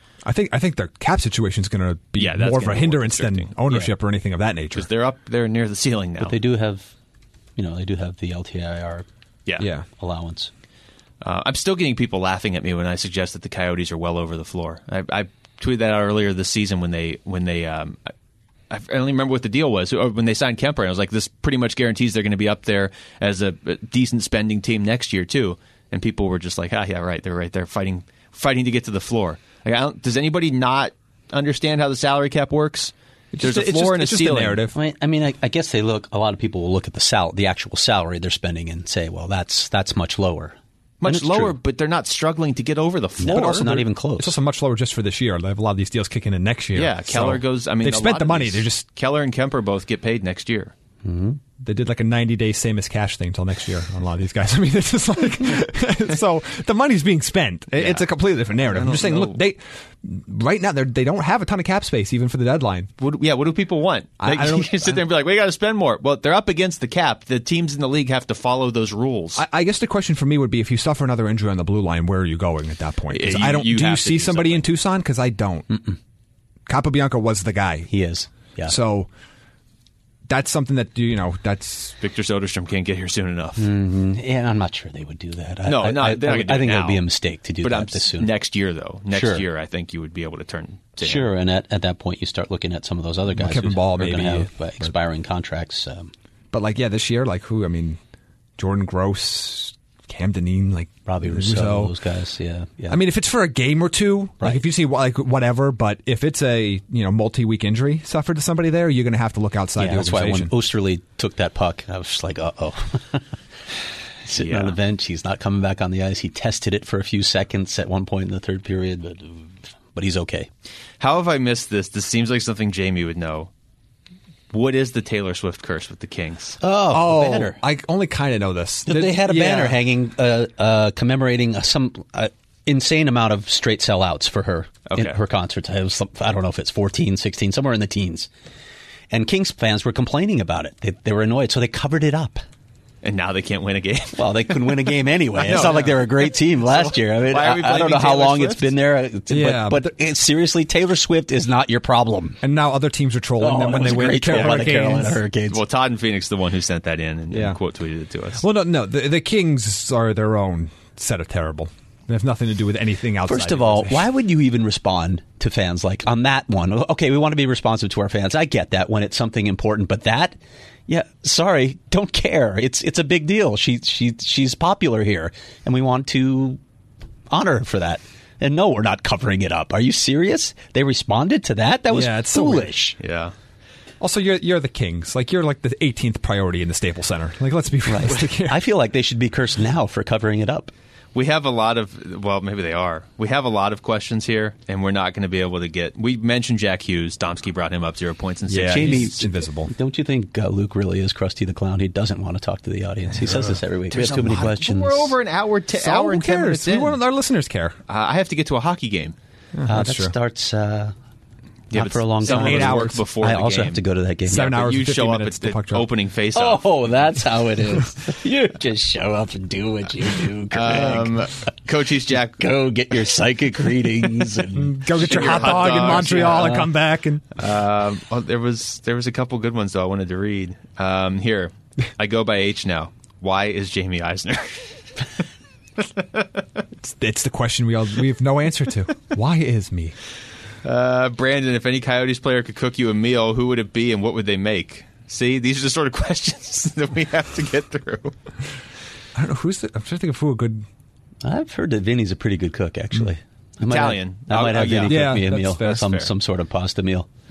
I think I think the cap situation is going to be Yeah, that's more of gonna be a more hindrance than restricting. ownership or anything of that nature. Because they're up there near the ceiling now. But they do have, you know, they do have the LTIR Yeah. Yeah. allowance. Uh, I'm still getting people laughing at me when I suggest that the Coyotes are well over the floor. I, I tweeted that out earlier this season when they when they um, I f- I don't even remember what the deal was Or when they signed Kemper. I was like, this pretty much guarantees they're going to be up there as a a decent spending team next year too. And people were just like, ah, yeah, right, they're right, they're fighting, fighting to get to the floor. Like, I don't, does anybody not understand how the salary cap works? There's just- a it's floor just- and a it's just a ceiling. narrative. I mean, I, mean I, I guess they look. A lot of people will look at the sal, the actual salary they're spending, and say, "Well, that's that's much lower." And much it's lower, true. but they're not struggling to get over the floor. But also not they're- even close. It's also much lower just for this year. They have a lot of these deals kicking in next year. yeah, Keller So goes. I mean, they've a spent lot the of money. these- They just Keller and Kemper both get paid next year. they did like a 90 day same as cash thing until next year on a lot of these guys. I mean, it's just like so the money's being spent. It- It's a completely different narrative. I'm just saying, look, they right now they they don't have a ton of cap space even for the deadline. What, yeah, what do people want? I- Like, I you don't- can sit there and be like, "We got to spend more." Well, they're up against the cap. The teams in the league have to follow those rules. I, I guess the question for me would be if you suffer another injury on the blue line, where are you going at that point? 'Cause Yeah, you- I don't. you do you have to see do somebody something. in Tucson? Because I don't. Capabianco was the guy. He is. Yeah. So that's something that you know that's Victor Soderstrom can't get here soon enough. Hmm. yeah, I'm not sure they would do that. I, No, I, not- I, they're not I, gonna do I it think it now. would be a mistake to do but that I'm this s- soon. next year, though. Next Sure. year, I think you would be able to turn. To him. Sure, and at, at that point, you start looking at some of those other guys Kevin who Ball, are going to maybe, have uh, but- expiring contracts. Um, But like, yeah, this year, like who? I mean, Jordan Gross, Cam Deneen, like Robbie Rousseau, those guys. Yeah, yeah. I mean, if it's for a game or two, like Right. if you see like whatever, but if it's a you know multi-week injury suffered to somebody there, you're going to have to look outside yeah, the that's why when organization. Osterley took that puck, I was just like, uh oh. Sitting on Yeah. the bench, he's not coming back on the ice. He tested it for a few seconds at one point in the third period, but but he's okay. How have I missed this? This seems like something Jamie would know. What is the Taylor Swift curse with the Kings? Oh, the oh, banner. I only kind of know this. Th- they had a Yeah. banner hanging uh, uh, commemorating uh, some uh, insane amount of straight sellouts for her in Okay. her concerts. I, was, some- I don't know if it's 14, 16, somewhere in the teens. And Kings fans were complaining about it. They, they were annoyed, so they covered it up. And now they can't win a game. Well, they couldn't win a game anyway. it's not like they were a great team last year. I mean, why are we I, I don't know blaming how Taylor long Swift? it's been there. uh, But, Yeah, but, but it- seriously, Taylor Swift is not your problem. And now other teams are trolling Oh, them that when was they a win. great troll by the Hurricanes. Carolina Hurricanes. well, Todd and Phoenix, the one who sent that in and, Yeah. and quote tweeted it to us. Well, no, no, the, the Kings are their own set of terrible. They have nothing to do with anything outside. First of the all, organization. why would you even respond to fans like on that one? Okay, we want to be responsive to our fans. I get that when it's something important, but that, yeah, sorry, don't care. It's it's a big deal. She she she's popular here, and we want to honor her for that. And no, we're not covering it up. Are you serious? They responded to that. That was Yeah, it's so weird. foolish. yeah. Also, you're you're the Kings. Like you're like the 18th priority in the Staples Center. Like let's be realistic here. I feel like they should be cursed now for covering it up. We have a lot of well, maybe they are. We have a lot of questions here, and we're not going to be able to get. We mentioned Jack Hughes. Domsky brought him up zero points and six. Yeah, Jamie- he's invisible. Don't you think uh, Luke really is Krusty the Clown? He doesn't want to talk to the audience. He says this every week. we have too many questions. We're over an hour, t- So hour Oh, who and ten cares? minutes We in. want our listeners care. Uh, I have to get to a hockey game. Uh, That's that true. starts uh, Yeah, not but for a long some time. of Eight us work hours. before. I the also game. have to go to that game. Seven But hours You and 50 show up minutes at to puck the drop. opening face off. Oh, that's how it is. you just show up and do what you do, Craig. Um, Cochise Jack. Go get your psychic readings Mm. and Go get your Your hot hot dog in dogs, Montreal yeah. and come back and Um, oh, there was there was a couple good ones though. I wanted to read. Um, here, I go by H now. Why is Jamie Eisner? It's the question we all we have no answer to. Why is me? Uh, Brandon, if any Coyotes player could cook you a meal, who would it be and what would they make? See, these are the sort of questions that we have to get through. I don't know who's the. I'm trying to think of who a good. I've heard that Vinny's a pretty good cook, actually. I might Italian. Have, I might Oh, have yeah. Vinny Yeah, cook me a that's meal, fair. some That's fair. some sort of pasta meal.